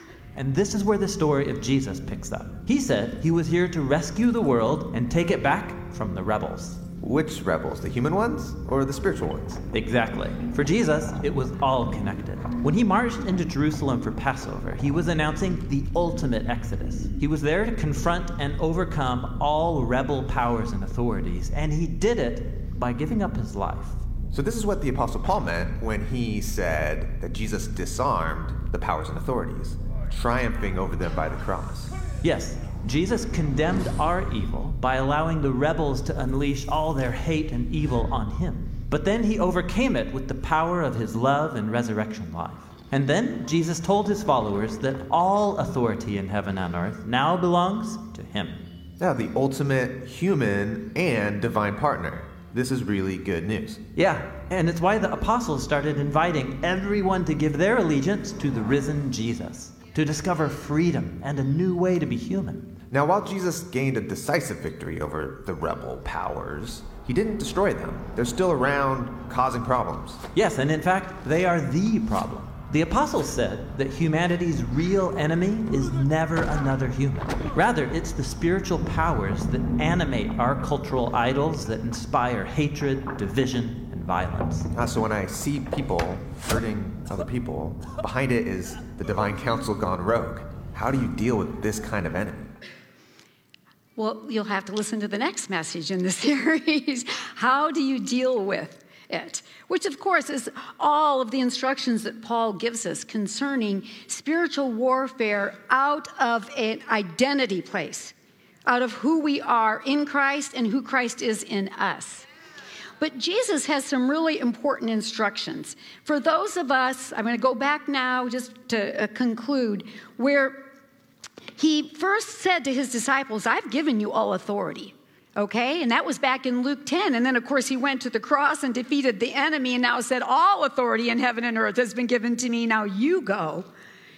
And this is where the story of Jesus picks up. He said he was here to rescue the world and take it back from the rebels. Which rebels? The human ones or the spiritual ones? Exactly. For Jesus, it was all connected. When he marched into Jerusalem for Passover, he was announcing the ultimate exodus. He was there to confront and overcome all rebel powers and authorities, and he did it by giving up his life. So, this is what the Apostle Paul meant when he said that Jesus disarmed the powers and authorities, triumphing over them by the cross. Yes, Jesus condemned our evil by allowing the rebels to unleash all their hate and evil on him. But then he overcame it with the power of his love and resurrection life. And then Jesus told his followers that all authority in heaven and earth now belongs to him. Now, the ultimate human and divine partner. This is really good news. Yeah, and it's why the apostles started inviting everyone to give their allegiance to the risen Jesus, to discover freedom and a new way to be human. Now, while Jesus gained a decisive victory over the rebel powers, he didn't destroy them. They're still around, causing problems. Yes, and in fact, they are the problem. The apostles said that humanity's real enemy is never another human. Rather, it's the spiritual powers that animate our cultural idols that inspire hatred, division, and violence. Ah, so when I see people hurting other people, behind it is the divine council gone rogue. How do you deal with this kind of enemy? Well, you'll have to listen to the next message in the series. How do you deal with it? Which, of course, is all of the instructions that Paul gives us concerning spiritual warfare out of an identity place, out of who we are in Christ and who Christ is in us. But Jesus has some really important instructions. For those of us, I'm going to go back now just to uh, conclude, where he first said to his disciples, I've given you all authority. Okay, and that was back in Luke 10. And then, of course, he went to the cross and defeated the enemy and now said, All authority in heaven and earth has been given to me. Now you go.